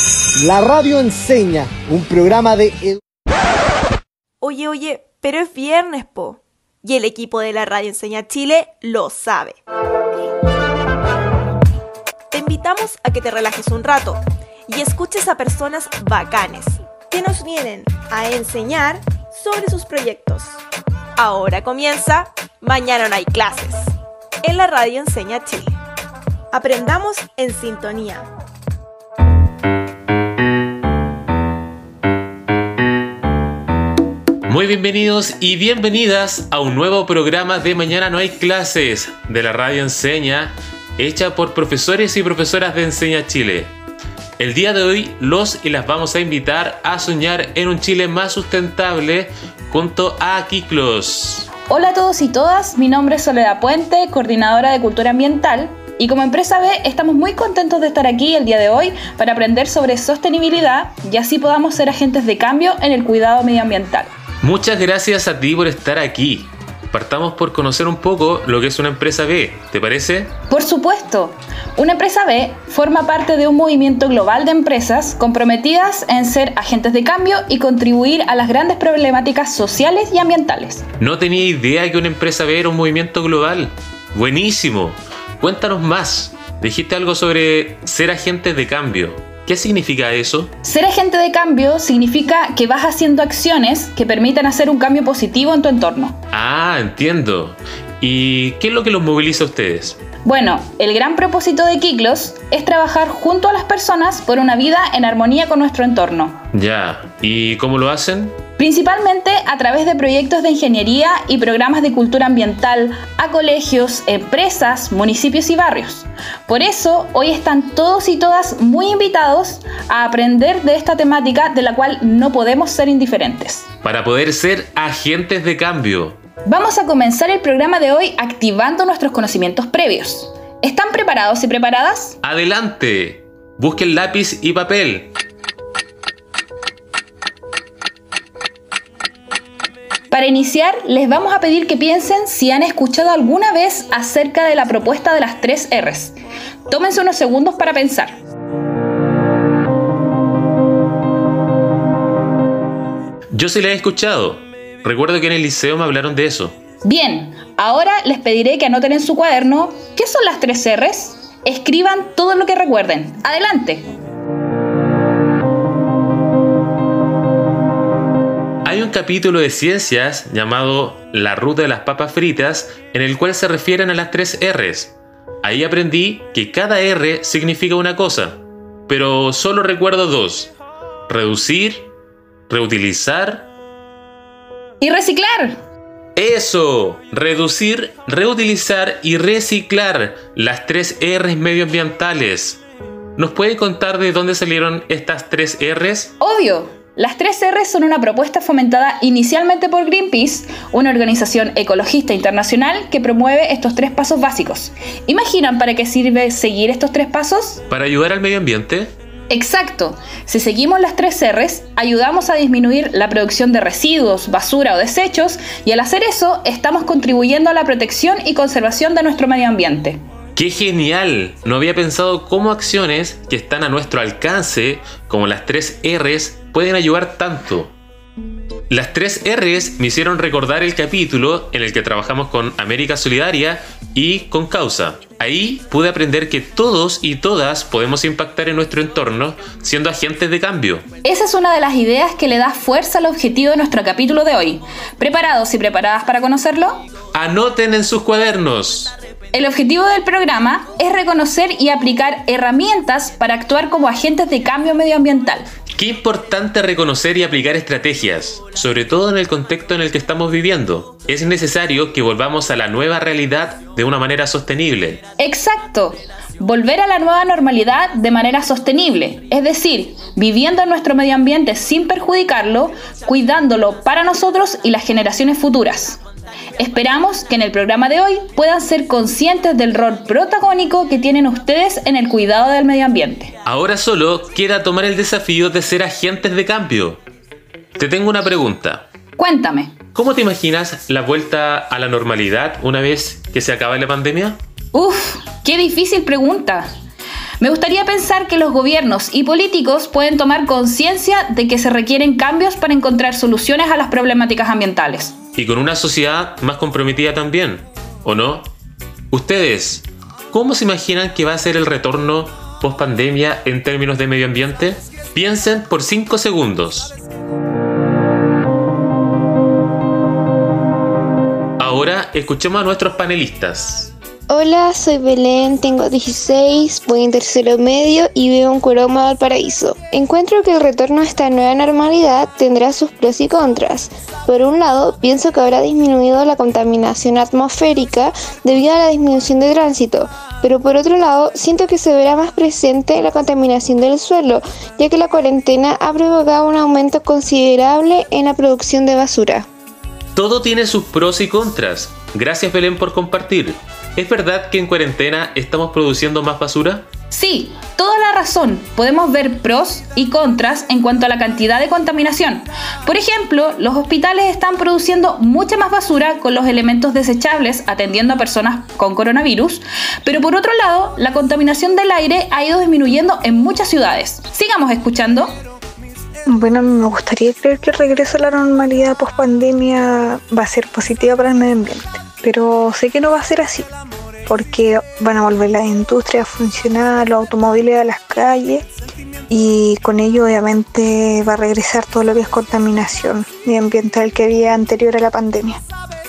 La Radio Enseña, un programa de... Oye, oye, pero es viernes, po. Y el equipo de la Radio Enseña Chile lo sabe. Te invitamos a que te relajes un rato y escuches a personas bacanes que nos vienen a enseñar sobre sus proyectos. Ahora comienza Mañana no hay clases en la Radio Enseña Chile. Aprendamos en sintonía. Muy bienvenidos y bienvenidas a un nuevo programa de Mañana no hay clases de la Radio Enseña, hecha por profesores y profesoras de Enseña Chile. El día de hoy los y las vamos a invitar a soñar en un Chile más sustentable junto a Kiklos. Hola a todos y todas, mi nombre es Soledad Puente, coordinadora de Cultura Ambiental. Y como empresa B estamos muy contentos de estar aquí el día de hoy para aprender sobre sostenibilidad y así podamos ser agentes de cambio en el cuidado medioambiental. Muchas gracias a ti por estar aquí. Partamos por conocer un poco lo que es una empresa B, ¿te parece? Por supuesto. Una empresa B forma parte de un movimiento global de empresas comprometidas en ser agentes de cambio y contribuir a las grandes problemáticas sociales y ambientales. No tenía idea que una empresa B era un movimiento global. Buenísimo. Cuéntanos más. Dijiste algo sobre ser agentes de cambio. ¿Qué significa eso? Ser agente de cambio significa que vas haciendo acciones que permitan hacer un cambio positivo en tu entorno. Ah, entiendo. ¿Y qué es lo que los moviliza a ustedes? Bueno, el gran propósito de Kiklos es trabajar junto a las personas por una vida en armonía con nuestro entorno. Ya, ¿y cómo lo hacen? Principalmente a través de proyectos de ingeniería y programas de cultura ambiental a colegios, empresas, municipios y barrios. Por eso, hoy están todos y todas muy invitados a aprender de esta temática de la cual no podemos ser indiferentes. Para poder ser agentes de cambio. Vamos a comenzar el programa de hoy activando nuestros conocimientos previos. ¿Están preparados y preparadas? Adelante. Busquen lápiz y papel. Para iniciar, les vamos a pedir que piensen si han escuchado alguna vez acerca de la propuesta de las tres R's. Tómense unos segundos para pensar. Yo sí la he escuchado. Recuerdo que en el liceo me hablaron de eso. Bien, ahora les pediré que anoten en su cuaderno qué son las tres R's. Escriban todo lo que recuerden. Adelante. Capítulo de ciencias llamado La ruta de las papas fritas en el cual se refieren a las tres R's. Ahí aprendí que cada R significa una cosa, pero solo recuerdo dos. Reducir, reutilizar y reciclar. Eso, reducir, reutilizar y reciclar las tres R's medioambientales. ¿Nos puede contar de dónde salieron estas tres R's? Obvio. Las tres R's son una propuesta fomentada inicialmente por Greenpeace, una organización ecologista internacional que promueve estos tres pasos básicos. ¿Imaginan para qué sirve seguir estos tres pasos? Para ayudar al medio ambiente. Exacto. Si seguimos las tres R's, ayudamos a disminuir la producción de residuos, basura o desechos y al hacer eso estamos contribuyendo a la protección y conservación de nuestro medio ambiente. ¡Qué genial! No había pensado cómo acciones que están a nuestro alcance, como las tres R's, pueden ayudar tanto. Las tres R's me hicieron recordar el capítulo en el que trabajamos con América Solidaria y con Causa. Ahí pude aprender que todos y todas podemos impactar en nuestro entorno siendo agentes de cambio. Esa es una de las ideas que le da fuerza al objetivo de nuestro capítulo de hoy. ¿Preparados y preparadas para conocerlo? Anoten en sus cuadernos. El objetivo del programa es reconocer y aplicar herramientas para actuar como agentes de cambio medioambiental. Qué importante reconocer y aplicar estrategias, sobre todo en el contexto en el que estamos viviendo. Es necesario que volvamos a la nueva realidad de una manera sostenible. Exacto. Volver a la nueva normalidad de manera sostenible, es decir, viviendo en nuestro medio ambiente sin perjudicarlo, cuidándolo para nosotros y las generaciones futuras. Esperamos que en el programa de hoy puedan ser conscientes del rol protagónico que tienen ustedes en el cuidado del medio ambiente. Ahora solo queda tomar el desafío de ser agentes de cambio. Te tengo una pregunta. Cuéntame. ¿Cómo te imaginas la vuelta a la normalidad una vez que se acabe la pandemia? Uf, Qué difícil pregunta. Me gustaría pensar que los gobiernos y políticos pueden tomar conciencia de que se requieren cambios para encontrar soluciones a las problemáticas ambientales. Y con una sociedad más comprometida también, ¿o no? Ustedes, ¿cómo se imaginan que va a ser el retorno post pandemia en términos de medio ambiente? Piensen por 5 segundos. Ahora escuchemos a nuestros panelistas. Hola, soy Belén, tengo 16, voy en tercero medio y vivo en Curoma del Paraíso. Encuentro que el retorno a esta nueva normalidad tendrá sus pros y contras. Por un lado, pienso que habrá disminuido la contaminación atmosférica debido a la disminución de tránsito, pero por otro lado, siento que se verá más presente la contaminación del suelo, ya que la cuarentena ha provocado un aumento considerable en la producción de basura. Todo tiene sus pros y contras. Gracias Belén por compartir. ¿Es verdad que en cuarentena estamos produciendo más basura? Sí, toda la razón. Podemos ver pros y contras en cuanto a la cantidad de contaminación. Por ejemplo, los hospitales están produciendo mucha más basura con los elementos desechables atendiendo a personas con coronavirus, pero por otro lado, la contaminación del aire ha ido disminuyendo en muchas ciudades. Sigamos escuchando. Bueno, me gustaría creer que el regreso a la normalidad post pandemia va a ser positiva para el medio ambiente, pero sé que no va a ser así porque van a volver las industrias a funcionar, los automóviles a las calles y con ello obviamente va a regresar todo lo que es contaminación medioambiental que había anterior a la pandemia.